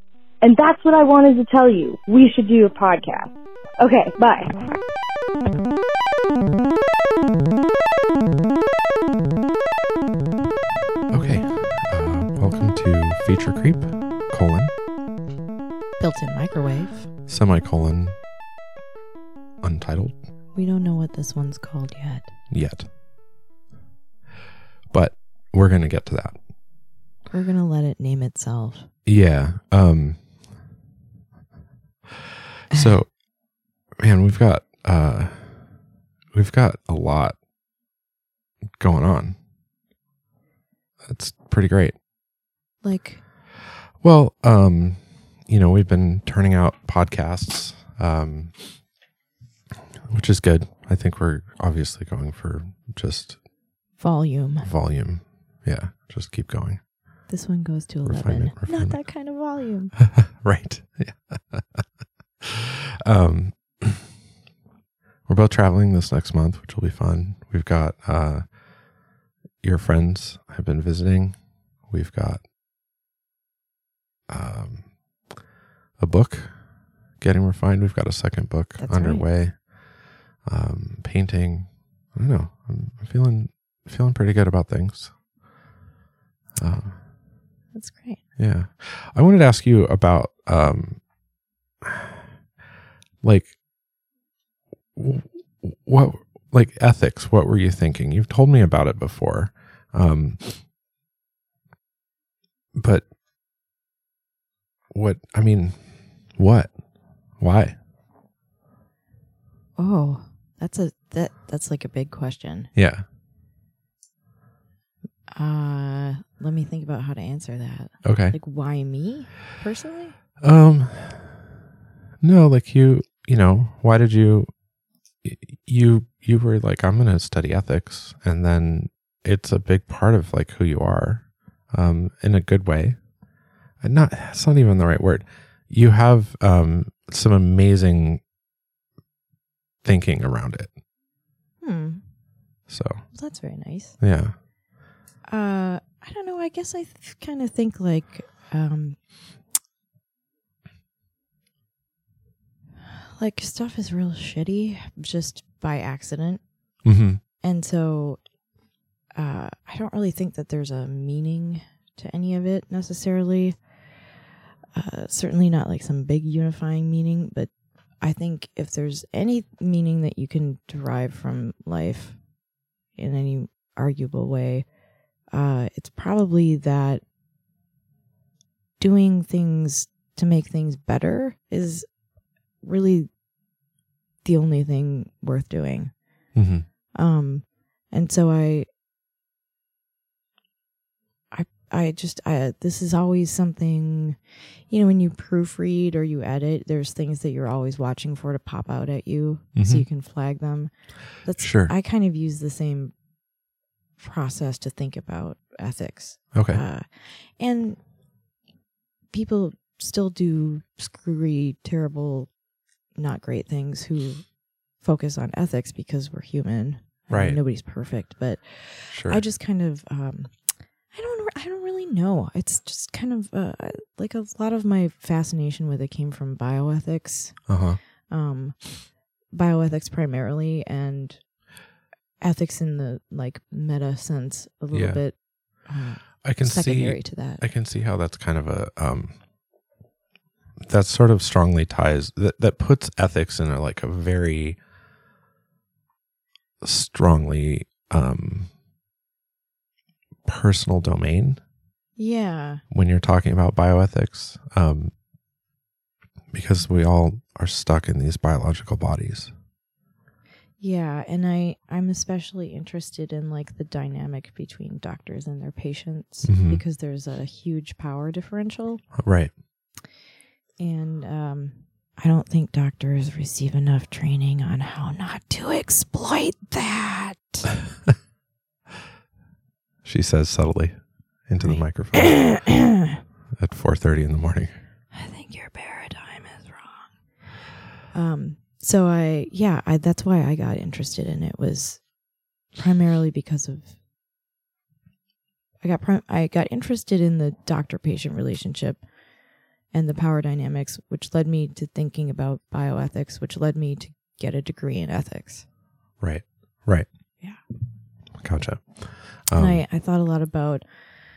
And that's what I wanted to tell you. We should do a podcast. Okay, bye. Okay. Uh, welcome to Feature Creep, colon, Built in microwave. semicolon, untitled We don't know what this one's called yet. yet. But we're going to get to that. We're going to let it name itself. Yeah. Um So man, we've got uh we've got a lot going on. That's pretty great. Like, Well, um you know, we've been turning out podcasts um which is good. I think we're obviously going for just volume. volume. Yeah, just keep going. This one goes to 11. Refinement, Not refinement. that kind of volume. right. Yeah. um, we're both traveling this next month, which will be fun. We've got uh, your friends have been visiting. We've got um, a book getting refined. We've got a second book That's right. underway. Um, painting. I don't know. I'm feeling feeling pretty good about things. Um, That's great. yeah. I wanted to ask you about um like w- what like ethics, what were you thinking? You've told me about it before. Um but what I mean, what? Why? Oh, that's a that that's like a big question. Yeah. Uh, let me think about how to answer that. Okay. Like why me personally? Um no, like you, you know, why did you y- you you were like I'm going to study ethics and then it's a big part of like who you are um in a good way. And not it's not even the right word. You have um some amazing thinking around it. Hmm. So, Well, that's very nice. yeah. Uh, I don't know. I guess I th- kind of think like, um, like stuff is real shitty just by accident, Mhm. and so uh, I don't really think that there's a meaning to any of it necessarily. Uh, certainly not like some big unifying meaning, but I think if there's any meaning that you can derive from life in any arguable way, uh, it's probably that doing things to make things better is really the only thing worth doing Mhm. um and so i i i just i this is always something you know when you proofread or you edit there's things that you're always watching for to pop out at you so Mhm. you can flag them that's Sure. i kind of use the same process to think about ethics Okay. uh, and people still do screwy, terrible, not great things who focus on ethics because we're human. I mean, Right. Nobody's perfect, but sure. I just kind of um I don't I don't really know. It's just kind of uh, like a lot of my fascination with it came from bioethics uh-huh. um bioethics primarily and ethics in the like meta sense a little Yeah. bit uh, I can see secondary to that I can see how that's kind of a um that sort of strongly ties that that puts ethics in a like a very strongly um personal domain yeah when you're talking about bioethics um because we all are stuck in these biological bodies. yeah and i i'm especially interested in like the dynamic between doctors and their patients Mhm. because there's a huge power differential Right. and um i don't think doctors receive enough training on how not to exploit that She says subtly into the Right. microphone i at 4:30 in the morning. think your paradigm is wrong um so I yeah, I that's why I got interested in it was primarily because of I got prim- I got interested in the doctor patient relationship and the power dynamics, which led me to thinking about bioethics, which led me to get a degree in ethics. Right. Right. Yeah. Gotcha. and Um, I, I thought a lot about